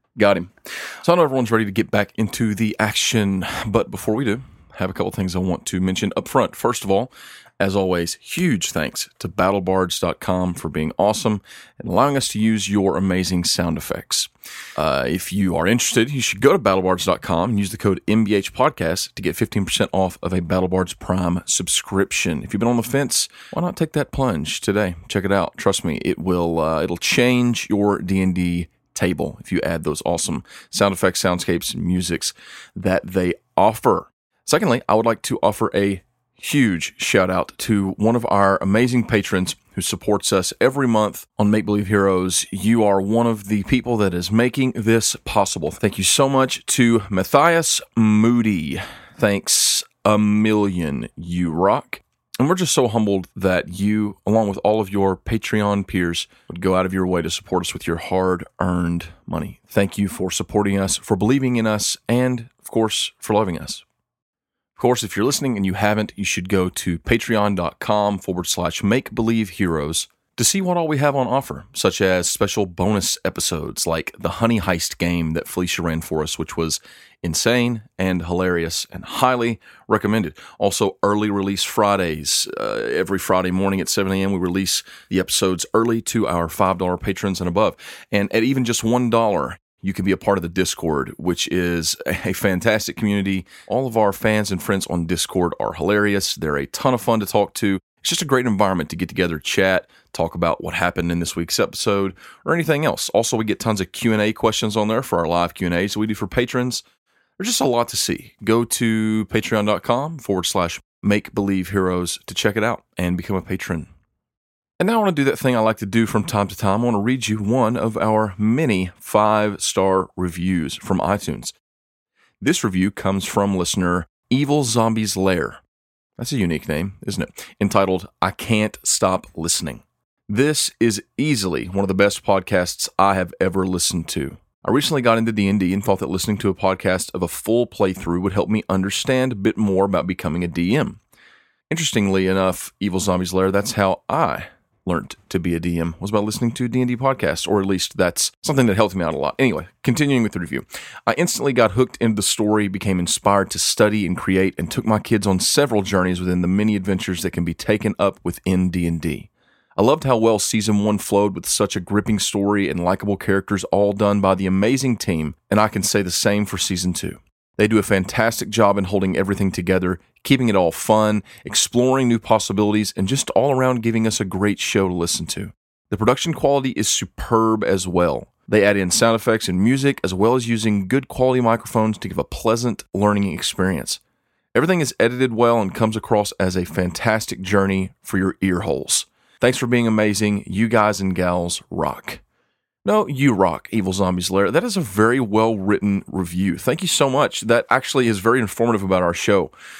Got him. So I know everyone's ready to get back into the action, but before we do, I have a couple things I want to mention up front. First of all, as always, huge thanks to battlebards.com for being awesome and allowing us to use your amazing sound effects. Uh, if you are interested, you should go to battlebards.com and use the code MBHPodcast to get 15% off of a BattleBards Prime subscription. If you've been on the fence, why not take that plunge today? Check it out. Trust me, it will uh, it'll change your D&D table if you add those awesome sound effects, soundscapes, and musics that they offer. Secondly, I would like to offer a huge shout out to one of our amazing patrons who supports us every month on Make Believe Heroes. You are one of the people that is making this possible. Thank you so much to Matthias Moody. Thanks a million. You rock. And we're just so humbled that you, along with all of your Patreon peers, would go out of your way to support us with your hard earned money. Thank you for supporting us, for believing in us, and of course, for loving us. Of course, if you're listening and you haven't, you should go to patreon.com forward slash make believe heroes to see what all we have on offer, such as special bonus episodes like the Honey Heist game that Felicia ran for us, which was insane and hilarious and highly recommended. Also, early release Fridays. Uh, every Friday morning at 7 a.m., we release the episodes early to our $5 patrons and above. And at even just $1, you can be a part of the Discord, which is a fantastic community. All of our fans and friends on Discord are hilarious. They're a ton of fun to talk to. It's just a great environment to get together, chat, talk about what happened in this week's episode or anything else. Also, we get tons of Q&A questions on there for our live Q&As we do for patrons. There's just a lot to see. Go to patreon.com forward slash make believe heroes to check it out and become a patron. And now I want to do that thing I like to do from time to time. I want to read you one of our many five star reviews from iTunes. This review comes from listener Evil Zombies Lair. That's a unique name, isn't it? Entitled, I Can't Stop Listening. This is easily one of the best podcasts I have ever listened to. I recently got into D&D and thought that listening to a podcast of a full playthrough would help me understand a bit more about becoming a DM. Interestingly enough, Evil Zombies Lair, that's how I learned to be a DM was by listening to D&D podcasts or at least that's something that helped me out a lot. Anyway, continuing with the review. I instantly got hooked into the story, became inspired to study and create and took my kids on several journeys within the many adventures that can be taken up within D&D. I loved how well season 1 flowed with such a gripping story and likable characters all done by the amazing team, and I can say the same for season 2. They do a fantastic job in holding everything together, keeping it all fun, exploring new possibilities, and just all around giving us a great show to listen to. The production quality is superb as well. They add in sound effects and music, as well as using good quality microphones to give a pleasant learning experience. Everything is edited well and comes across as a fantastic journey for your ear holes. Thanks for being amazing. You guys and gals rock. No, you rock, Evil Zombies Lair. That is a very well written review. Thank you so much. That actually is very informative about our show.